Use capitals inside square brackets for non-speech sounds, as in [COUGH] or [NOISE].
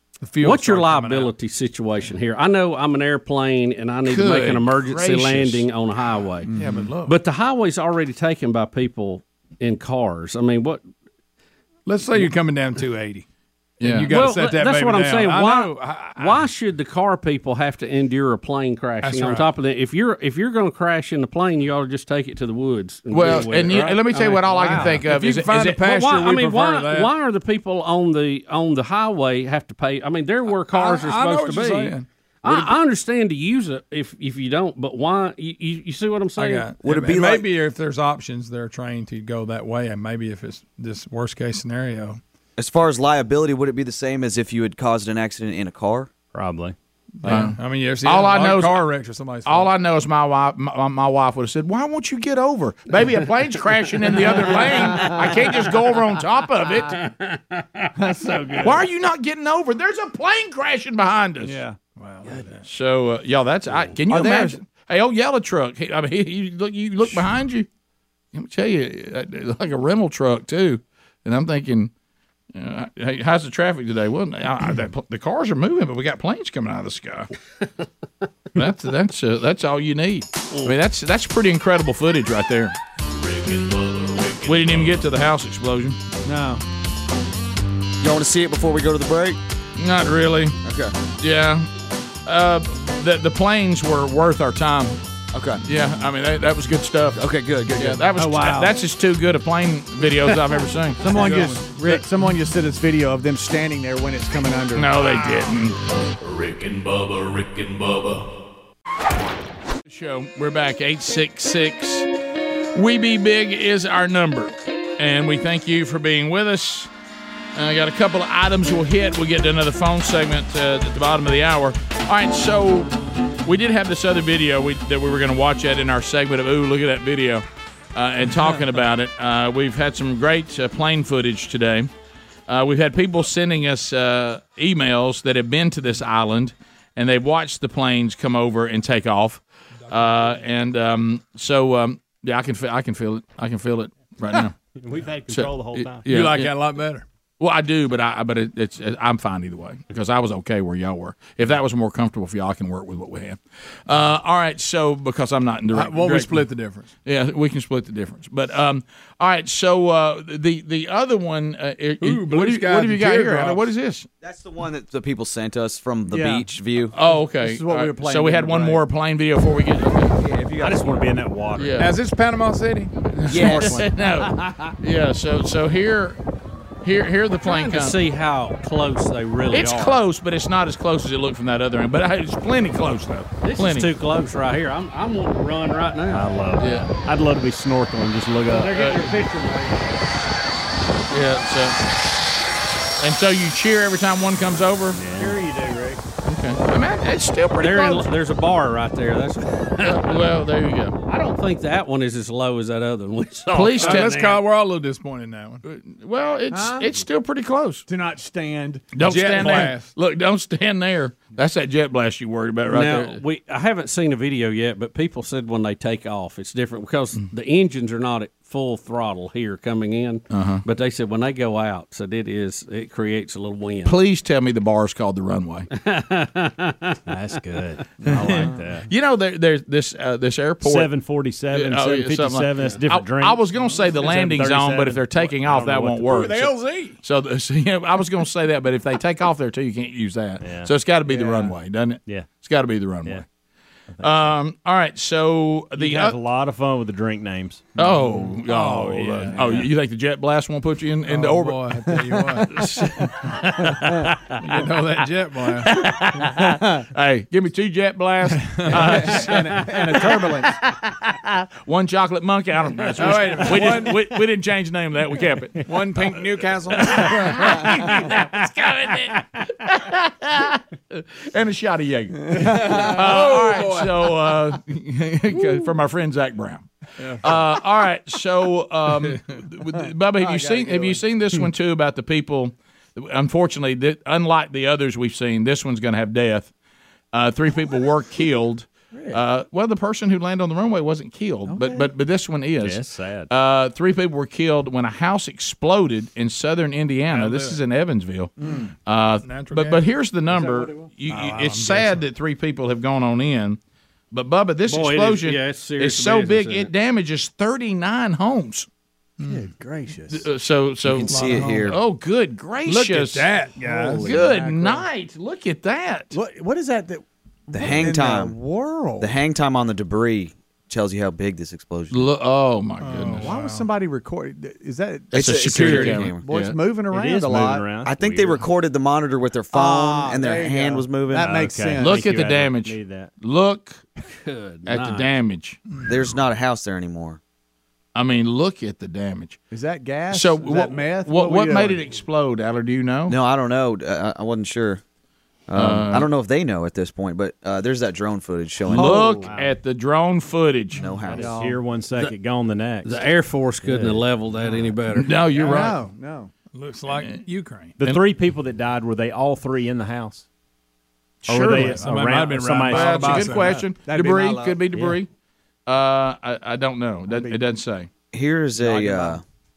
fuel what's your start coming out. liability situation here? I know I'm an airplane and I need to make Good an emergency gracious. landing on a highway. Yeah, but look. But the highway's already taken by people in cars. I mean, what? Let's say you're coming down 280. and Yeah. you got to Well, set that that's baby what I'm down. saying. I Why, know. why should the car people have to endure a plane crashing That's on right. top of that? If you're if you're going to crash in the plane, you ought to just take it to the woods. And Well, deal with and it, you- right? Uh, and let me tell you what all I can think of If you is- can find is a it- pasture, Well, why, I we mean, why, prefer that. why are the people on the on the highway have to pay? I mean, they're where cars I- are I know supposed what to you're be. saying. I, I understand to use it if if you don't, but why? You, you, you see what I'm I saying? got, and maybe if there's options, they're trained to go that way, and maybe if it's this worst case scenario, As far as liability, would it be the same as if you had caused an accident in a car? Probably. Yeah. I mean, you ever see all a lot I of know is car wrecks or somebody's All I know is my wife. My, my wife would have said, "Why won't you get over? Baby, a plane's crashing in the other lane. I can't just go over on top of it. That's so good. Why are you not getting over? There's a plane crashing behind us. Yeah. Wow. So, uh, y'all, that's I, can you Are there- imagine? Hey, old yellow truck. He, I mean, [LAUGHS] he, you look, you look behind you. Let me tell you, uh, it's like a rental truck too. And I'm thinking, uh, hey, how's the traffic today? Well, I, I, that, pl- the cars are moving, but we got planes coming out of the sky. that's that's uh, that's all you need. I mean, that's that's pretty incredible footage right there. We didn't even get to the house explosion. No. You want to see it before we go to the break? Not really. Okay. Yeah. Uh, the the planes were worth our time. Okay. Yeah, I mean that, that was good stuff. Okay, good, good, Yeah, good. that was Oh, wow. that's just too good a plane videos I've ever seen. Someone Good just Rick. Someone just sent us video of them standing there when it's coming under. one. No, they didn't. Rick and Bubba, Rick and Bubba. Show. We're back. Eight six six. We be big is our number, and we thank you for being with us. I got a couple of items we'll hit. We'll get to another phone segment uh, at the bottom of the hour. All right, so we did have this other video we, that we were going to watch at in our segment of "Ooh, look at that video," uh, and talking about it. Uh, we've had some great uh, plane footage today. Uh, we've had people sending us uh, emails that have been to this island and they've watched the planes come over and take off. Uh, and um, so, um, yeah, I can feel, I can feel it. I can feel it right [LAUGHS] now. We've had So, control the whole y- time. yeah, You like yeah. that a lot better. Well, I do, but I but it, it's I'm fine either way because I was okay where y'all were. If that was more comfortable for y'all, I can work with what we have. Uh, all right, so because I'm not in direct. Uh, well, we direct- split the difference. Yeah, we can split the difference. But um, all right, so uh, the the other one. Uh, it- Ooh, blue what, have you- skies what have you and got here? teardrops. Anna? What is this? That's the one that the people sent us from the Yeah. beach view. Oh, okay. All right, So we had one more plane video before we get. Yeah, if you I just want to be in that water. Yeah. Now, is this Panama City? Yes. [LAUGHS] [LAUGHS] no. Yeah. So so here, here here the plane Trying to comes. see how close they really it's are. close, but it's not as close as it looked from that other end. But I- it's plenty close though. This plenty. is too close right here. I'm, I'm wanting to run right now. I love it. Yeah. I'd love to be snorkeling and just look up. They're getting their picture away. Yeah. So and so you cheer every time one comes over. Sure you do, Rick. Okay. I mean, it's still pretty They're in- close. there's a bar right there. That's well, there you go. I don't think that one is as low as that other one [LAUGHS] we saw. Please let's call. We're all a little disappointed in that one. Well, it's it's still pretty close. Do not stand. Don't stand there. Look, don't stand there. That's that jet blast you worried about right now, there. we I haven't seen a video yet, but people said when they take off, it's different because the engines are not at full throttle here coming in. Uh-huh. But they said when they go out, said it is it creates a little wind. Please tell me the bar is called the [LAUGHS] runway. That's good. I like that. You know, there, there's this uh, this airport. 747, Yeah, oh, yeah, something like- 757, that's a different I, drink. I was going to say the landing zone, but if they're taking I don't off, that know what won't the- work. Ooh, the So- So, LZ. the, so, yeah, I was going to say that, but if they take off there too, you can't use that. So it's got to be the runway, doesn't it? Yeah. It's got to be the runway. Um. All right. So the You have oth- a lot of fun with the drink names. Oh, oh, Oh, uh, yeah. oh! You think the jet blast won't put you in into Oh, orbit? boy, I tell you what. [LAUGHS] You know that jet blast. hey, give me two jet blasts And a- and a [LAUGHS] turbulence. One chocolate monkey. I don't know. Oh, wait a minute. we, didn't, we, we didn't change the name of that. We kept it. One pink Newcastle. and a shot of Jaeger. Uh, Oh, all right, so uh, [LAUGHS] from our friend Zach Brown. Uh, all right, so um, with- Bubba, have I you gotta seen get have you seen this one too about the people? Unfortunately, th- unlike the others we've seen, this one's going to have death. Uh, three people were killed. Uh, well, the person who landed on the runway wasn't killed, but but but this one is. Yeah, it's sad. Uh, three people were killed when a house exploded in southern Indiana. This Hallelujah. is in Evansville. Mm. Uh, Natural but gas? but here's the Is that number. what it was? You- you- Oh, I'm it's sad that three people have gone on in. But Bubba, this Boy, it is- explosion yeah, it's serious is so business, big isn't it damages 39 homes. Good gracious. Uh, so so You can see it here. Oh, good gracious! Look at that, guys. Holy Good mackerel. night. Look at that. What what is that? That The what hang in time. The world. The hang time on the debris tells you how big this explosion. is. oh my goodness! Why was somebody recording? Is that? It's a security camera. Boy, it's Yeah. moving around It is a moving lot. around. I think they recorded the monitor with their phone Ah, Um, and there their you hand go. was moving. Uh, That makes Okay. sense. Look Thank at you, the Adam. damage. Need that. Look Good at the night. damage. There's not a house there anymore. I mean, look at the damage. Is that gas? So Is what? that meth? What, we what made it doing? explode, Aller? Do you know? No, I don't know. Uh, I I wasn't sure. Um, Uh, I don't know if they know at this point, but uh, there's that drone footage showing. Look at the drone footage. No house. Just here one second, gone the next. The Air Force couldn't have leveled that any better. [LAUGHS] No, you're No, no. Looks like Ukraine. The three people that died were they all three in the house? Or were Surely. they Somebody around- might have been somebody- riding by. That's a somebody- good question. That'd be debris my could be love. debris. Uh, I, I don't know. That, it doesn't say. Here's a uh,